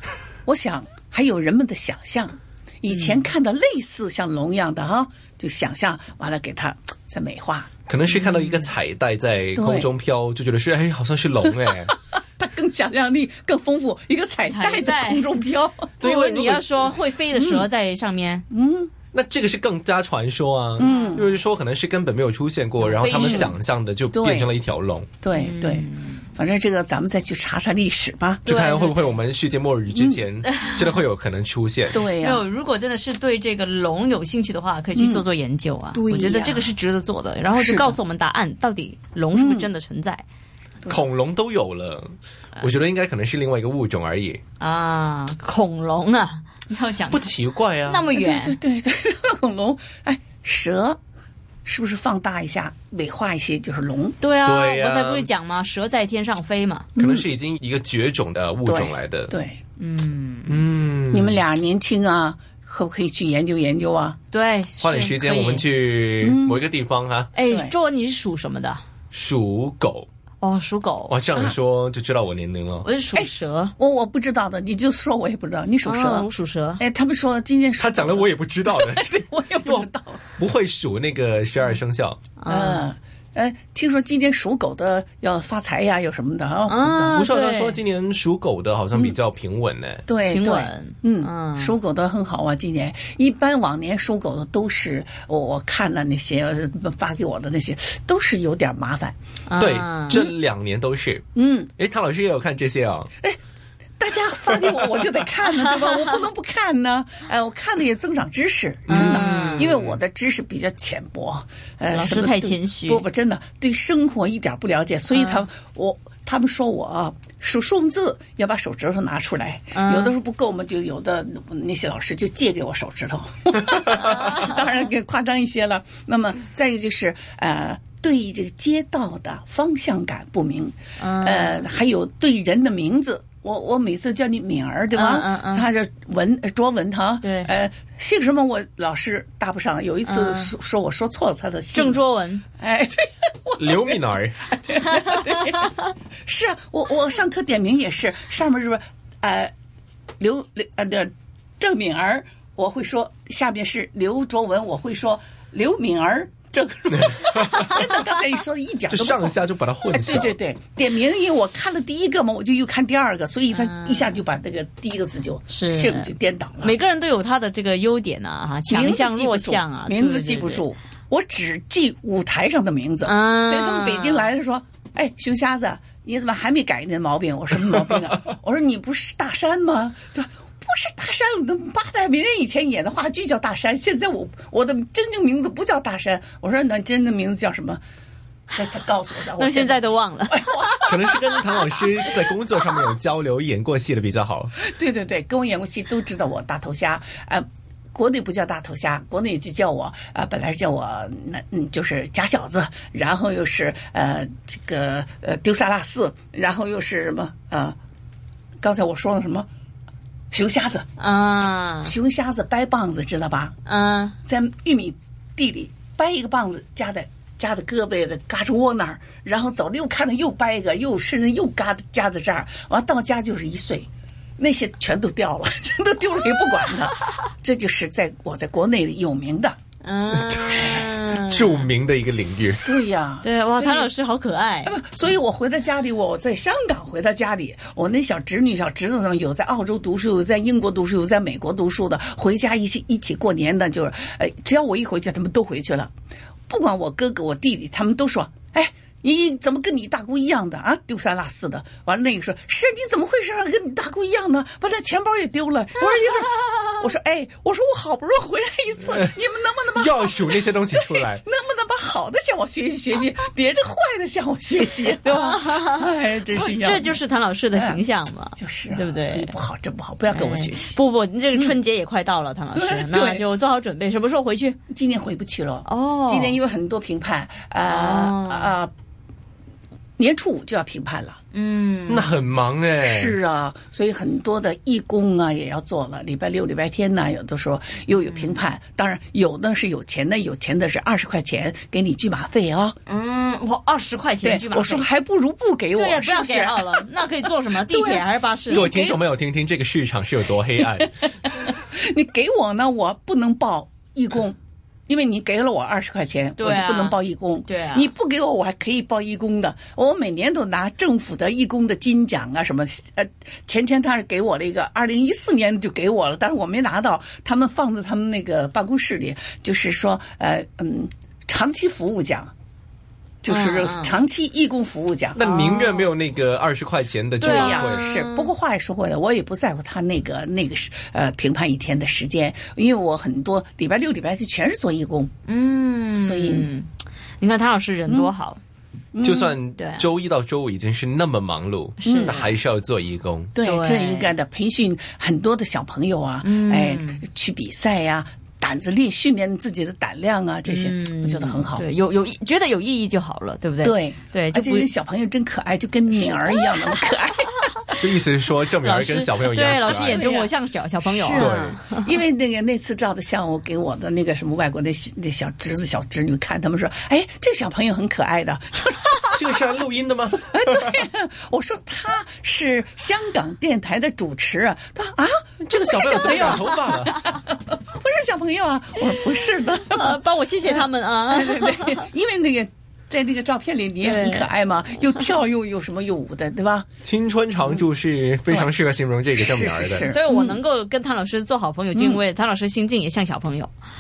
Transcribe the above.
我想还有人们的想象，以前看到类似像龙一样的哈、就想象完了给它再美化，可能是看到一个彩带在空中飘，就觉得是哎，好像是龙哎。它更想象力更丰富，一个彩带彩在带空中飘。对因如为果如你果要说会飞的嗯蛇在上面，那这个是更加传说啊，嗯，就是说可能是根本没有出现过，然后他们飞行想象的就对变成了一条龙。对对，反正这个咱们再去查查历史吧。就对看会不会我们世界末日之前， 真的会有可能出现。对没呀、有。如果真的是对这个龙有兴趣的话，可以去做做研究啊。嗯对呀我觉得这个是值得做的。然后是就的嗯告诉我们答案，到底龙是不是真的存在恐龙都有了，我觉得应该可能是另外一个物种而已，啊？恐龙啊，要讲不奇怪啊。那么远，对对对对， 恐龙，哎，蛇是不是放大一下、美化一些就是龙？对啊，对呀我才不是讲嘛，蛇在天上飞嘛。可能是已经一个绝种的物对种来的。，对，嗯，嗯，你们俩年轻啊，可不可以去研究研究啊？对，花点是时间，可以我们去某一个地方哈、哎对，卓文你是属什么的？属狗。哦，属狗，哇，这样一说就知道我年龄了。我是属蛇。我我不知道的，你就说我也不知道，你属啊蛇我。属蛇。哎，他们说今天属他讲了我也不知道的， 我也不知道。不会数那个十二生肖。嗯，哎，听说今天属狗的要发财呀，有什么的啊？啊，吴少对他说今年属狗的好像比较平稳呢、对，平对稳嗯，嗯属狗的很好啊。今年一般往年属狗的都是我我看了那些呃发给我的那些，都是有点麻烦。对啊，这两年都是。嗯，哎，唐老师也有看这些啊、大家发给我，我就得看 呢，对吧？我不能不看呢。哎，我看了也增长知识，嗯真的，因为我的知识比较浅薄。呃，老师什么对太谦虚不不，真的对生活一点不了解，所以他嗯我他们说我啊数数字要把手指头拿出来，嗯有的时候不够嘛，就有的那些老师就借给我手指头， 当然给夸张一些了。那么再一个就是呃。对这个街道的方向感不明，嗯呃，还有对人的名字，我我每次叫你敏儿，对吧？嗯嗯嗯他这文呃卓文他对呃，姓什么我老是搭不上。有一次嗯说说我说错了他的姓，郑卓文，哎，对，刘敏儿，是啊，我我上课点名也是，上面是不是呃刘刘呃的郑敏儿，我会说下面是刘卓文，我会说刘敏儿 郑，真的刚才你说的一点就都不上错。下就把它混哎淆。 对对对，点名因为我看了第一个嘛，我就又看第二个，所以他一下就把那个第一个字就是姓就颠倒了。每个人都有他的这个优点啊，哈，强项弱项啊，名字对记不。住，我只记舞台上的名字。啊所以他们北京来了说：“哎，熊瞎子，你怎么还没改你的毛病？”我说：“什么毛病 啊？”我说：“你不是大山吗？”他说：“不是大山，我的八百名人以前演的话剧叫大山，现在我我的真正名字不叫大山。”我说：“那真的名字叫什么？”这才告诉我的。对对我哎那现在都忘了， 可能是跟唐老师在工作上面有交流，演过戏的比较好。对对对，跟我演过戏都知道我大头虾，呃，国内不叫大头虾，国内就叫我呃，本来是叫我那嗯就是假小子，然后又是呃这个呃丢三落四，然后又是什么呃，刚才我说了什么？熊瞎子，啊熊瞎子掰棒子，知道吧？啊在玉米地里掰一个棒子，夹在夹在胳膊的胳肢窝那儿，然后走了又看到又掰一个，又甚至又嘎夹在这儿，完到家就是一碎，那些全都掉了， 全都丢了也不管它。这就是在我在国内有名的， 啊！著名的一个领域。对呀，对，哇，所以谭老师好可爱啊不，所以我回到家里，我在香港回到家里，我那小侄女、小侄子他们有在澳洲读书，有在英国读书，有在美国读书的，回家一起一起过年的，就是，哎，只要我一回去，他们都回去了，不管我哥哥、我弟弟，他们都说，哎。你怎么跟你大姑一样的啊？丢三落四的。完了，那个说是你怎么回事啊？跟你大姑一样呢？把那钱包也丢了。我说你说，我说哎，我说我好不容易回来一次，你们能不能把，要数那些东西出来哎能不能把好的向我学习学 习，别这坏的向我学习，对吧？哎，真是要这就是谭老师的形象嘛，就是啊、对不对哎所以不好，真不好，不要跟我学习。嗯哎不不，这个春节也快到了，谭老师，对那就做好准备，什么时候回去？今年回不去了，哦今年因为很多评判，啊、哦啊、年初五就要评判了，嗯，那很忙哎、是啊，所以很多的义工啊也要做了。礼拜六、礼拜天呢，有的时候又有评判，嗯当然有的是有钱的，有钱的是二十块钱给你拒马费啊。嗯，我二十块钱对去，吧。我说还不如不给我，对呀，不是要不给是？到了，那可以坐 什么地铁还是巴士？各位听众朋友，听听这个市场是有多黑 暗。哦你给我呢，我不能报义 工，因为你给了我二十块钱，对啊我就不能报义工。对啊你不给我，我还可以报义工的。我每年都拿政府的义工的金奖啊，什么呃，前天他是给我了一个，二零一四年就给我了，但是我没拿到，他们放在他们那个办公室里，就是说呃嗯，长期服务奖。就是嗯嗯长期义工服务奖，那宁愿没有那个二十块钱的聚对马呀、费，是。嗯不过话也说回来，我也不在乎他那个那个是呃评判一天的时间，因为我很多礼拜六、礼拜天全是做义工，嗯，所以你看谭老师人多好，啊嗯就算对啊周一到周五已经是那么忙碌，是那还是要做义工。对，对嗯这应该的。培训很多的小朋友啊，哎，去比赛呀、胆子练训练自己的胆量啊，这些、我觉得很好。嗯对，有有觉得有意义就好了，对不对？对对，而就且不那小朋友真可爱，就跟敏儿一样那么可爱。就意思是说，郑敏老儿师跟小朋友一样哎可爱，对老师眼中对呀我像小小朋友啊，是啊， 因为那个那次照的相，我给我的那个什么外国那小那小侄子、小侄女看，他们说，哎，这小朋友很可爱的。这个是要录音的 吗？我说他是香港电台的主持啊，他啊，这个小朋友不怎么是小染朋头友，发了？不是小朋友啊，我说不是的，哎呃，帮我谢谢他们啊。 对对，因为那个在那个照片里你也很可爱嘛，又跳又又什么又舞的，对吧？青春常驻是非常适合形容这个郑敏儿是是的是。所以我能够跟谭老师做好朋友，就因为谭老师心境也像小朋友。